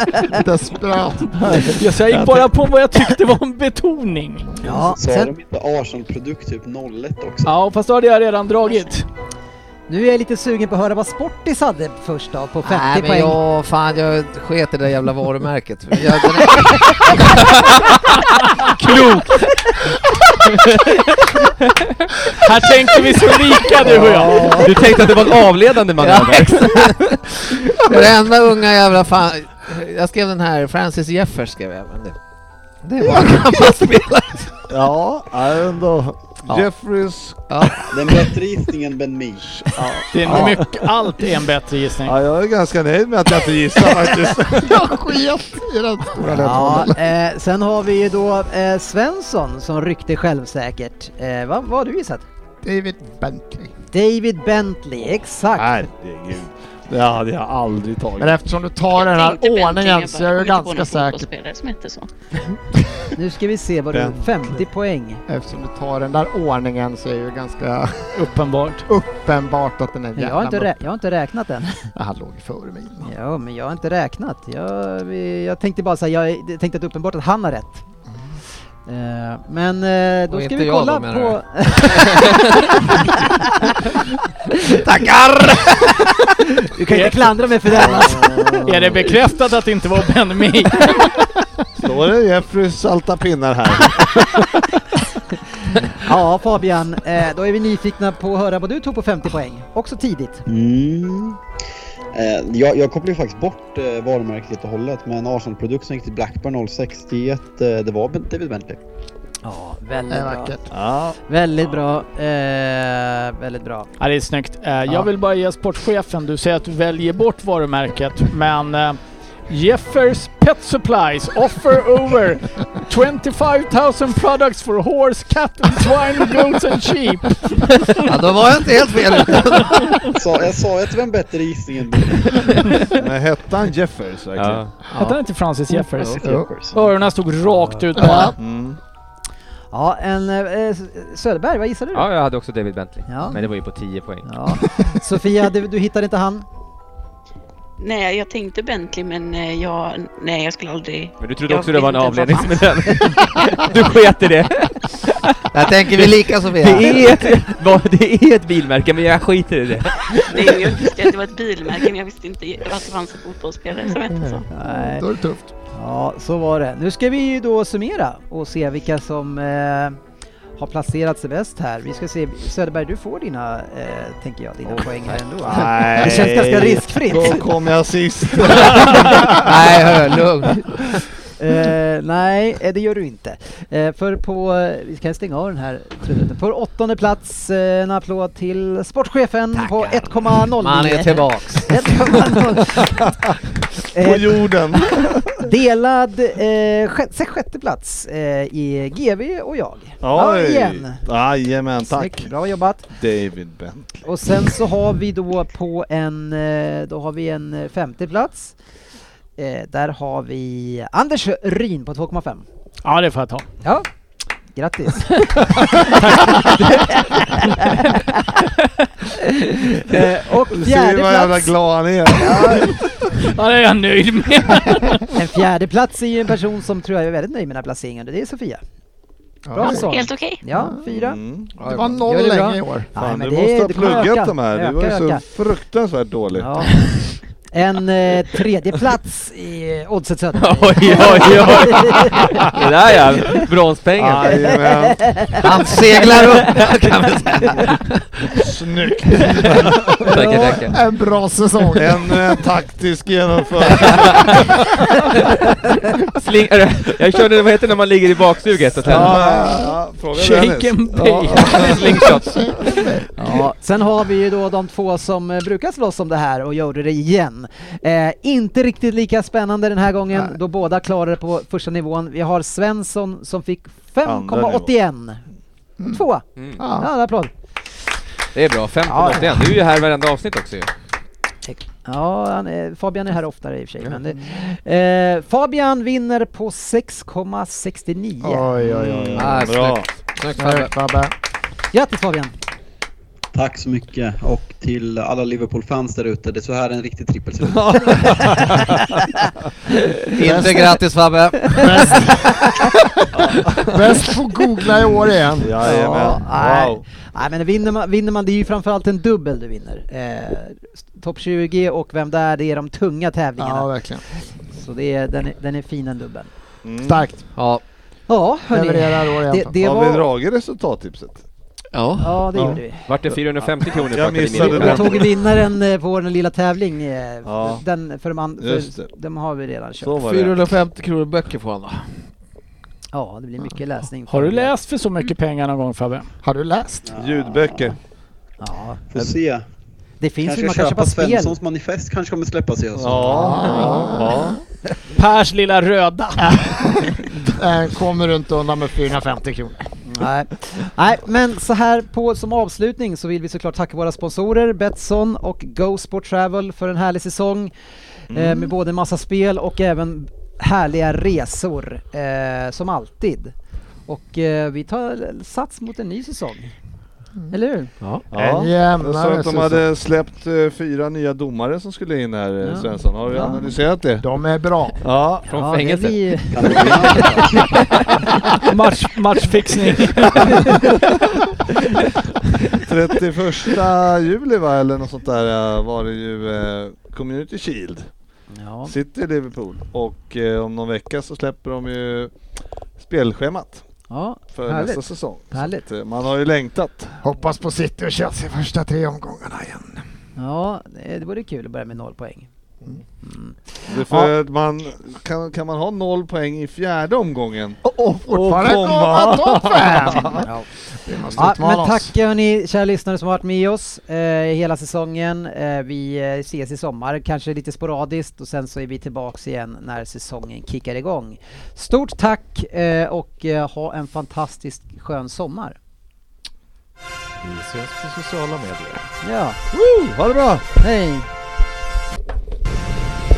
Desperat. Jag så jag gick bara på vad jag tyckte var en betoning. Ja, Sa sen- de inte Arsenal-produkt typ 01 också? Ja, fast då hade jag redan dragit. Nu är jag lite sugen på att höra vad Sportis hade först då, på 50 Nej men poäng. jag, fan jag sket i det där jävla varumärket. Jag, Klokt! Här tänkte vi så lika du och jag. Du tänkte att det var en avledande man Ja, hade. Varenda unga jävla fan... Jag skrev den här, Francis Jeffers skrev jag. Men det, det var en gammal spelare. Ja, ändå. Ja. Jeffries. Ja. Den bättre gissningen Ben Mish. Det är mycket, allt är en bättre gissning. Ja, jag är ganska nöjd med att jag inte gissade faktiskt. Jag sket i den stora Ja, ledtråden. eh, sen har vi ju då eh, Svensson som ryckte självsäkert. Eh, vad, vad har du gissat? David Bentley. David Bentley, exakt. Herregud. Det hade jag aldrig tagit. Men eftersom du tar den här Typ ordningen så är jag ganska säker. fotbollsspelare som hette så. Nu ska vi se vad du... Bentley. 50 poäng. Eftersom du tar den där ordningen så är det ju ganska Uppenbart. uppenbart att den är Men Jag har, inte jävla rä- jag har inte räknat den. Ja, Han låg ju före mig. innan. Ja, men jag har inte räknat. Jag, vi- jag tänkte bara säga, jag det- tänkte att det är uppenbart att han har rätt. Eh, men eh, då Och ska inte vi jag kolla då, menar på... Tackar! Du kan ju inte klandra mig för den alltså. Är det bekräftat att det inte var Ben Me? Står det Jeffries salta pinnar här? Ja Fabian, eh, då är vi nyfikna på att höra vad du tog på 50 poäng. Också tidigt. Mm. Eh, jag, jag kopplade ju faktiskt bort eh, varumärket helt och hållet, men Arsenal-produkt som gick till Blackburn 06, det, eh, det var Ben- David Bentley. Ja, väldigt Det är bra. vackert. Väldigt bra. Eh, väldigt bra. Ja, det är snyggt. Eh, Jag Ja. vill bara ge sportchefen, du säger att du väljer bort varumärket, men eh, Jeffers Pet Supplies offer over 25,000 products for horse, cat, swine, goats and sheep. Ja, då var jag inte helt fel Sa- Jag sa att det var en bättre gissning än Men hette han Jeffers verkligen? Ja. Hette han inte Francis Jeffers? Ja, Mm. Jeffers. Öronen stod rakt ut bara. Ja, en eh, eh, Söderberg, vad gissade du? Ja, jag hade också David Bentley. Ja. Men det var ju på 10 poäng. Ja. Sofia, du, du hittade inte han? Nej, jag tänkte Bentley men eh, jag, nej, jag skulle aldrig... Men du trodde jag också det var en vet inte vad fan. avledningsmanöver. Du sket i det. Där tänker vi lika, Sofia. Det är ett, vad- det är ett bilmärke, men jag skiter i det. Nej, jag visste att det var ett bilmärke men jag visste inte att det fanns en fotbollsspelare som hette så. Nej. Då är det tufft. Ja, så var det. Nu ska vi ju då summera och se vilka som eh, har placerat sig bäst här. Vi ska se, Söderberg du får dina, eh, tänker jag, dina poäng här ändå. Det känns ganska riskfritt. Då kom jag sist. nej, hör, lugn. Eh, nej, eh, det gör du inte. Eh, för på, eh, vi kan stänga av den här trudelutten. På åttonde plats, eh, en applåd till sportchefen på 1,0. Man är tillbaks. 1,0. På jorden. Eh, Delad eh, sjätte, sjätte plats eh, i GV och jag. Ja, Oj. igen. Jajamän, tack. Snyggt, bra jobbat. David Bentley. Och sen så har vi då på en, eh, då har vi en eh, femte plats. Eh, där har vi Anders Ryn på 2,5. Ja, det får jag ta. Ja, grattis! eh, och Du fjärde plats. ser ju vad jävla glad han är. Ja, det är jag nöjd med. en fjärde plats är ju en person som tror jag är väldigt nöjd med den här placeringen och det är Sofia. Bra Ja. säsong. Helt okej. Ja, fyra. Det var noll Gör det bra. länge i år. Ja, Fan, men du det- måste ha det kommer pluggat öka. de här. Öka, Du var ju öka. så fruktansvärt dålig. Ja. En eh, tredje plats i eh, Oddset Söderberg. Oj, oj, oj. Det där ja, bronspengen. Jajamän. Han seglar upp, kan man säga. Snyggt! Tackar, tackar. En bra säsong. Ännu en eh, taktisk genomförd. Sling, äh, jag körde, vad heter det när man ligger i baksuget? Och Ja, ja, Shake and bake. Slingshot. Ja, sen har vi ju då de två som eh, brukar slåss om det här och gjorde det igen. Eh, inte riktigt lika spännande den här gången då båda klarade på första nivån. Vi har Svensson som fick 5,81. Två. Mm. Ja, en applåd. Det är bra, 5,81. Du är ju här varenda avsnitt också ju. Ja, han är, Fabian är här oftare i och för sig. Men det, eh, Fabian vinner på 6,69. Oj, oj, oj. Ah, Bra. Snyggt Fabbe. Snyggt Fabbe. Grattis Fabian! Tack så mycket och till alla Liverpool-fans där ute. Det är så här en riktig trippel ser ut. Inte grattis Fabbe. Bäst får googla i år igen. Jajamän. nej. Wow. Nej, men vinner man, vinner man, det är ju framförallt en dubbel du vinner. Eh, s- Topp 20 och Vem där, det är de tunga tävlingarna. Ja, verkligen. Så det är, den, är, den är fin den dubbeln. Mm. Mm. Starkt. Ja. Ja, hörni. Levererar år Det, igen. det Har vi var... dragit resultattipset? Ja. Ja, det Ja. gjorde vi. Vart det 450 kronor på Jag missade akademin? Vi den. tog vinnaren eh, på vår lilla tävling. eh, Ja. Den, för de, an- Just det. för de har vi redan kört. Så var det. 450 kronor böcker får han då. Ja, det blir mycket läsning. Har du läst för så mycket pengar någon gång Fabbe? Har du läst? Ljudböcker. Ja, Får se. det finns Kanske ju, man kan köpa köpa spel. Svenssons manifest kanske kommer släppas i höst. Ja, ja, ja. Pers lilla röda. Eh, Kommer du inte undan med 450 kronor. Nej. Nej, men så här på, som avslutning så vill vi såklart tacka våra sponsorer Betsson och Go Sport Travel för en härlig säsong eh, med både massa spel och även härliga resor eh, som alltid. Och eh, vi tar sats mot en ny säsong. Eller hur? Ja. Ja. En Jag sa jämnare att de säsong. hade släppt eh, fyra nya domare som skulle in här, eh, Ja. Svensson. Har du Ja. analyserat det? De är bra. Ja. Från Ja, det fängelset. blir- Kan det bli annat? Match, matchfixning. 31 juli va, eller något sånt där eh, var det ju eh, Community Shield. Ja. Sitter i Liverpool och eh, om någon vecka så släpper de ju spelschemat ja, för nästa härligt. säsong. Härligt. Så, eh, Man har ju längtat. Hoppas på City och Chelsea första tre omgångarna igen. Ja, eh, det vore kul att börja med noll poäng. Mm. Det är för att man, kan, kan man ha noll poäng i fjärde omgången? Och fortfarande komma- komma topp fem! Ja. Det måste Ja, utmana men oss. tack hörni, kära lyssnare som har varit med oss eh, hela säsongen. Eh, vi eh, ses i sommar, kanske lite sporadiskt och sen så är vi tillbaks igen när säsongen kickar igång. Stort tack eh, och eh, ha en fantastisk skön sommar. Vi ses på sociala medier. Ja. ha det bra! Hej!